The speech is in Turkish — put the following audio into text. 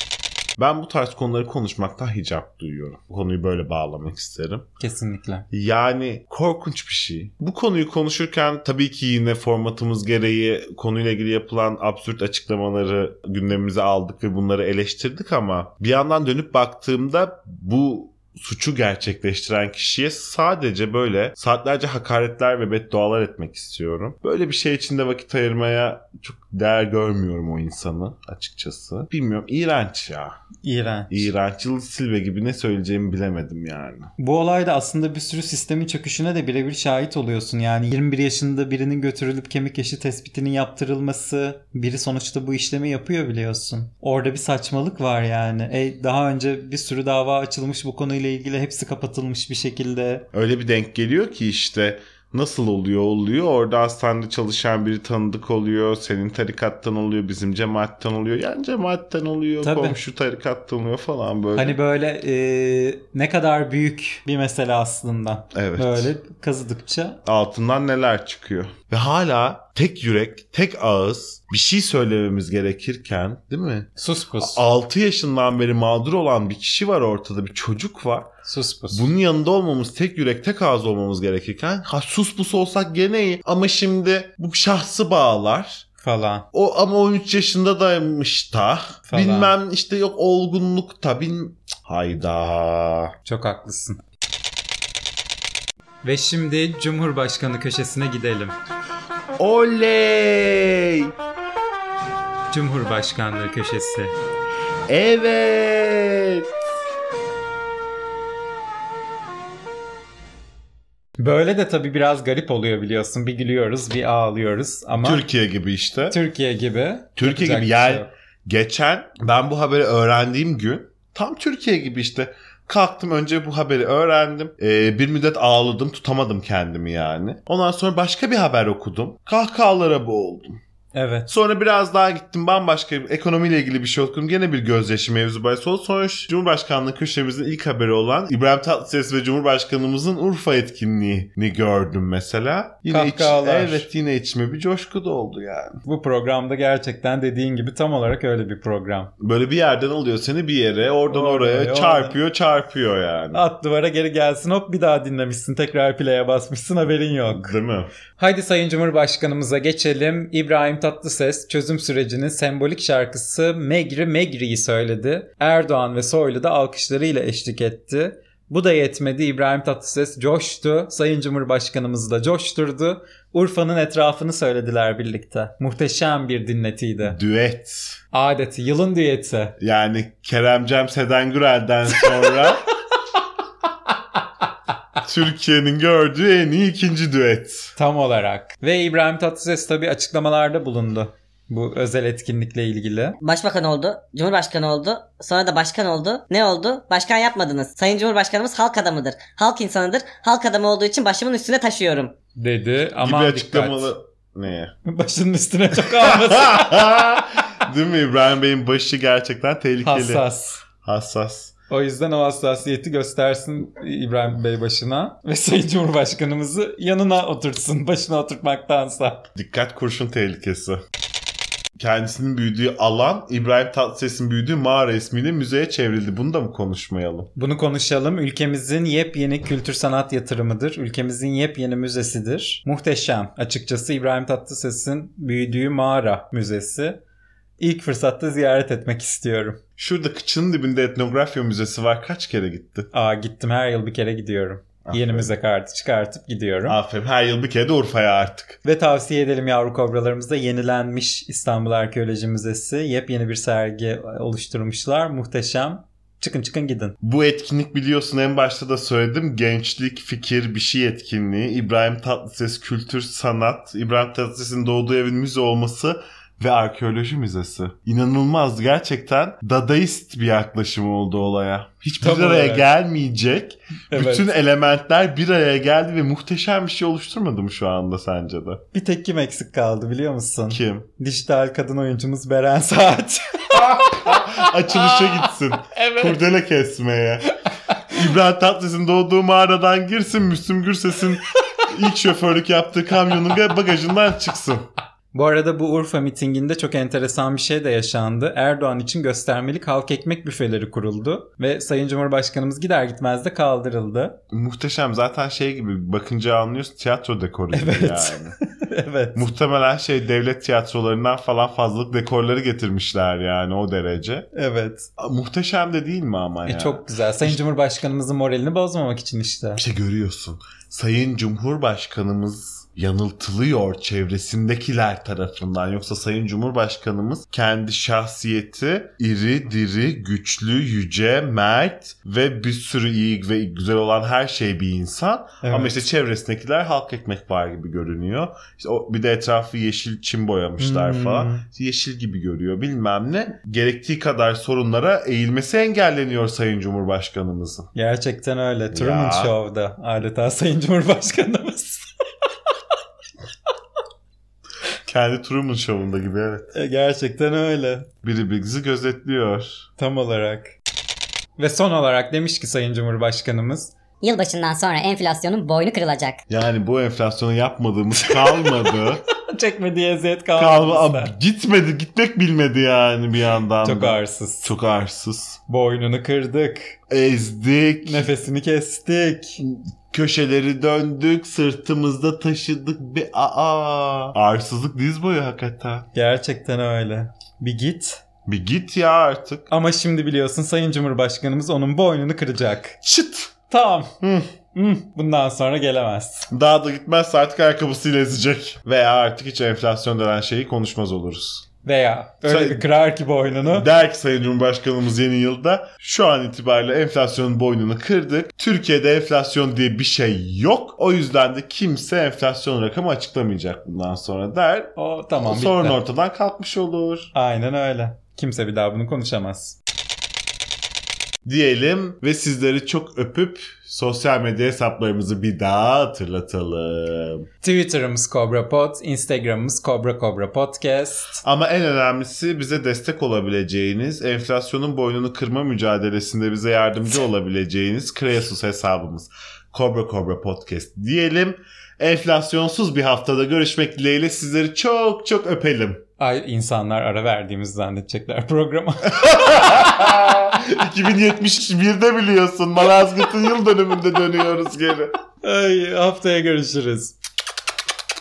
Ben bu tarz konuları konuşmaktan hicap duyuyorum. Bu konuyu böyle bağlamak isterim. Kesinlikle. Yani korkunç bir şey. Bu konuyu konuşurken tabii ki yine formatımız gereği konuyla ilgili yapılan absürt açıklamaları gündemimize aldık ve bunları eleştirdik ama bir yandan dönüp baktığımda bu suçu gerçekleştiren kişiye sadece böyle saatlerce hakaretler ve beddualar etmek istiyorum. Böyle bir şey içinde vakit ayırmaya çok değer görmüyorum o insanı açıkçası. Bilmiyorum iğrenç ya. İğrenç. İğrenç. Yıldız Silve gibi ne söyleyeceğimi bilemedim yani. Bu olayda aslında bir sürü sistemin çöküşüne de birebir şahit oluyorsun. Yani 21 yaşında birinin götürülüp kemik yaşı tespitinin yaptırılması, biri sonuçta bu işlemi yapıyor biliyorsun. Orada bir saçmalık var yani. E, daha önce bir sürü dava açılmış bu konuyla ilgili hepsi kapatılmış bir şekilde. Öyle bir denk geliyor ki işte Nasıl oluyor oluyor? Orada hastanede çalışan biri tanıdık oluyor. Senin tarikattan oluyor. Bizim cemaatten oluyor. Yani cemaatten oluyor. Tabii. Komşu tarikattan oluyor falan böyle. Hani böyle e, ne kadar büyük bir mesele aslında. Evet. Böyle kazıdıkça. altından neler çıkıyor. Ve hala tek yürek, tek ağız bir şey söylememiz gerekirken değil mi? Sus pus. 6 yaşından beri mağdur olan bir kişi var ortada, bir çocuk var. Sus pus. Bunun yanında olmamız, tek yürek, tek ağız olmamız gerekirken ha sus pus olsak gene iyi ama şimdi bu şahsı bağlar. Falan. O ama 13 yaşında daymış da Falan. bilmem işte yok olgunluk da bin hayda. Çok haklısın. Ve şimdi Cumhurbaşkanı köşesine gidelim. Oley! Cumhurbaşkanlığı köşesi. Evet! Böyle de tabii biraz garip oluyor biliyorsun. Bir gülüyoruz, bir ağlıyoruz ama Türkiye gibi işte. Türkiye gibi. Türkiye yapacak gibi bir yer- şey yok. Geçen ben bu haberi öğrendiğim gün tam Türkiye gibi işte kalktım önce bu haberi öğrendim. Ee, bir müddet ağladım tutamadım kendimi yani. Ondan sonra başka bir haber okudum. Kahkahalara boğuldum. Evet. Sonra biraz daha gittim bambaşka bir ekonomiyle ilgili bir şey okudum. Gene bir gözyaşı mevzu bahis oldu. Sonra şu Cumhurbaşkanlığı köşemizin ilk haberi olan İbrahim Tatlıses ve Cumhurbaşkanımızın Urfa etkinliğini gördüm mesela. Yine iç- Kahkahalar. evet yine içime bir coşku doldu yani. Bu programda gerçekten dediğin gibi tam olarak öyle bir program. Böyle bir yerden alıyor seni bir yere, oradan Oraya, oraya, oradan. çarpıyor, çarpıyor yani. At duvara geri gelsin hop bir daha dinlemişsin. Tekrar play'e basmışsın haberin yok. Değil mi? Haydi Sayın Cumhurbaşkanımıza geçelim. İbrahim Tatlıses çözüm sürecinin sembolik şarkısı Megri Megri'yi söyledi. Erdoğan ve Soylu da alkışlarıyla eşlik etti. Bu da yetmedi. İbrahim Tatlıses coştu. Sayın Cumhurbaşkanımızı da coşturdu. Urfa'nın etrafını söylediler birlikte. Muhteşem bir dinletiydi. Düet. Adeti yılın düeti. Yani Kerem Cem Seden Gürel'den sonra Türkiye'nin gördüğü en iyi ikinci düet. Tam olarak. Ve İbrahim Tatlıses tabii açıklamalarda bulundu. Bu özel etkinlikle ilgili. Başbakan oldu, Cumhurbaşkanı oldu, sonra da başkan oldu. Ne oldu? Başkan yapmadınız. Sayın Cumhurbaşkanımız halk adamıdır. Halk insanıdır. Halk adamı olduğu için başımın üstüne taşıyorum. Dedi. Aman gibi dikkat. açıklamalı. Ne? Başının üstüne çok almasın. Değil mi İbrahim Bey'in başı gerçekten tehlikeli. Hassas. Hassas. O yüzden o hassasiyeti göstersin İbrahim Bey başına ve Sayın Cumhurbaşkanımızı yanına oturtsun başına oturtmaktansa. Dikkat kurşun tehlikesi. Kendisinin büyüdüğü alan İbrahim Tatlıses'in büyüdüğü mağara ismiyle müzeye çevrildi. Bunu da mı konuşmayalım? Bunu konuşalım. Ülkemizin yepyeni kültür sanat yatırımıdır. Ülkemizin yepyeni müzesidir. Muhteşem. Açıkçası İbrahim Tatlıses'in büyüdüğü mağara müzesi. İlk fırsatta ziyaret etmek istiyorum. Şurada kıçının dibinde etnografya müzesi var. Kaç kere gitti? Aa gittim her yıl bir kere gidiyorum. Yeni Aferin. müze kartı çıkartıp gidiyorum. Aferin. Her yıl bir kere de Urfa'ya artık. Ve tavsiye edelim yavru kobralarımızda yenilenmiş İstanbul Arkeoloji Müzesi. Yepyeni bir sergi oluşturmuşlar. Muhteşem. Çıkın çıkın gidin. Bu etkinlik biliyorsun en başta da söyledim. Gençlik, fikir, bir şey etkinliği. İbrahim Tatlıses Kültür Sanat. İbrahim Tatlıses'in doğduğu evin müze olması ve arkeoloji müzesi. İnanılmaz gerçekten dadaist bir yaklaşım oldu olaya. Hiçbir Tam araya olarak. gelmeyecek. Evet. Bütün elementler bir araya geldi ve muhteşem bir şey oluşturmadı mı şu anda sence de? Bir tek kim eksik kaldı biliyor musun? Kim? Dijital kadın oyuncumuz Beren Saat. Açılışa gitsin. evet. Kurdele kesmeye. İbrahim Tatlıses'in doğduğu mağaradan girsin Müslüm Gürses'in ilk şoförlük yaptığı kamyonun ve bagajından çıksın. Bu arada bu Urfa mitinginde çok enteresan bir şey de yaşandı. Erdoğan için göstermelik halk ekmek büfeleri kuruldu. Ve Sayın Cumhurbaşkanımız gider gitmez de kaldırıldı. Muhteşem zaten şey gibi bakınca anlıyorsun tiyatro dekoru gibi Evet. yani. evet. Muhtemelen şey devlet tiyatrolarından falan fazlalık dekorları getirmişler yani o derece. Evet. A, Muhteşem de değil mi ama E, ya? çok güzel. Sayın Cumhurbaşkanımızın moralini bozmamak için işte. İşte şey görüyorsun. Sayın Cumhurbaşkanımız yanıltılıyor çevresindekiler tarafından. Yoksa Sayın Cumhurbaşkanımız kendi şahsiyeti iri, diri, güçlü, yüce, mert ve bir sürü iyi ve güzel olan her şey bir insan. Evet. Ama işte çevresindekiler halk ekmek var gibi görünüyor. İşte o, bir de etrafı yeşil çim boyamışlar Hmm. falan. Yeşil gibi görüyor bilmem ne. Gerektiği kadar sorunlara eğilmesi engelleniyor Sayın Cumhurbaşkanımızın. Gerçekten öyle. Truman Ya. Show'da adeta Sayın Cumhurbaşkanımız. Kendi Truman Show'unda gibi evet. E, Gerçekten öyle. Biri bizi gözetliyor. Tam olarak. Ve son olarak demiş ki Sayın Cumhurbaşkanımız. Yılbaşından sonra enflasyonun boynu kırılacak. Yani bu enflasyonu yapmadığımız kalmadı. Çekmediği eziyet Kalma, kalmadı. ab- gitmedi, gitmek bilmedi yani bir yandan. Çok da. ağırsız. Çok ağırsız. Boynunu kırdık. Ezdik. Nefesini kestik. Köşeleri döndük, sırtımızda taşıdık bir aa. Arsızlık diz boyu hakikaten. Gerçekten öyle. Bir git. Bir git ya artık. Ama şimdi biliyorsun Sayın Cumhurbaşkanımız onun boynunu kıracak. Çıt. Tamam. Hı. Hı. Bundan sonra gelemez. Daha da gitmezse artık ayakkabısıyla ezecek. Veya artık hiç enflasyon denen şeyi konuşmaz oluruz. Veya öyle Say- bir kırar ki boynunu. Der ki Sayın Cumhurbaşkanımız yeni yılda şu an itibariyle enflasyonun boynunu kırdık. Türkiye'de enflasyon diye bir şey yok. O yüzden de kimse enflasyon rakamı açıklamayacak bundan sonra der. o tamam bitti. Sorun ortadan kalkmış olur. Aynen öyle. Kimse bir daha bunu konuşamaz. diyelim ve sizleri çok öpüp sosyal medya hesaplarımızı bir daha hatırlatalım. Twitter'ımız Cobra Pod, Instagram'ımız Cobra Cobra Podcast. Ama en önemlisi bize destek olabileceğiniz, enflasyonun boynunu kırma mücadelesinde bize yardımcı olabileceğiniz Kreasus hesabımız. Cobra Cobra Podcast diyelim. Enflasyonsuz bir haftada görüşmek dileğiyle sizleri çok çok öpelim. Ay insanlar ara verdiğimizi zannedecekler programa. 2071'de biliyorsun Malazgirt'in yıl dönümünde dönüyoruz geri. Ay haftaya görüşürüz.